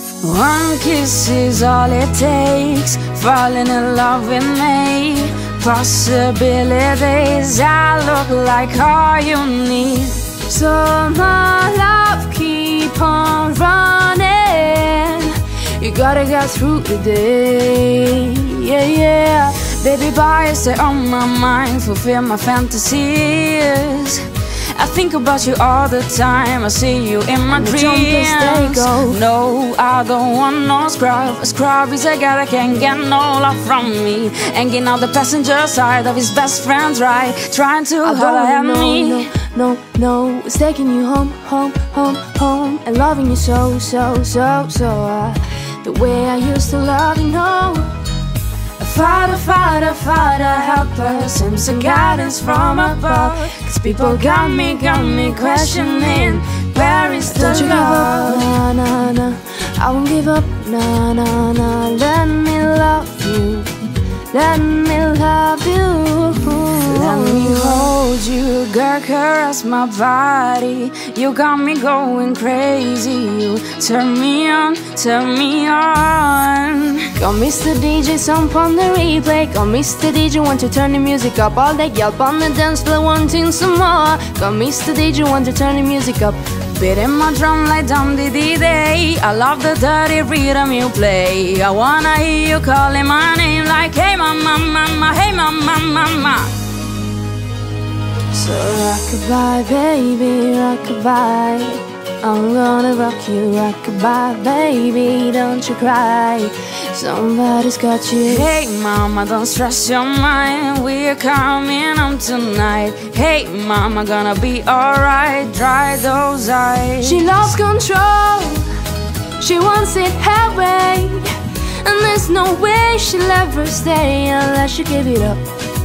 One kiss is all it takes. Falling in love with me. Possibilities I look like all you need. So my love keep on running. You gotta get through the day. Yeah, yeah. Baby boy, stay on my mind. Fulfill my fantasies I think about you all the time. I see you in my dreams. jumpers, they go. No, I don't want no scrub. A scrub is a guy that can't get no love from me. Hanging out the passenger side of his best friend's ride. Trying to I holler at don't me. no, no, no. It's taking you home, home, home, home. And loving you so, so, so, so uh, The way I used to love you, no Father, Father, Father, help us some guidance from above. Cause people got me, got me questioning. Where is the Don't you give up, love? nah, nah, nah I won't give up, nah, nah, nah Let me love you. Let me love you. Let me girl, caress my body. You got me going crazy. You turn me on, turn me on. Go Mr. DJ, some on the replay Go Mr. DJ, want to turn the music up All that yelp on the dance floor, wanting some more Go Mr. DJ, want to turn the music up Beating my drum like Dum Diddy Day. I love the dirty rhythm you play. I wanna hear you calling my name like, hey, mama, mama, hey, mama, mama. So rockabye, baby, rockabye I'm gonna rock you, rockabye, baby, don't you cry Somebody's got you Hey mama, don't stress your mind. We're coming home tonight. Hey mama, gonna be alright. Dry those eyes. She lost control, she wants it her way And there's no way she'll ever stay unless you give it up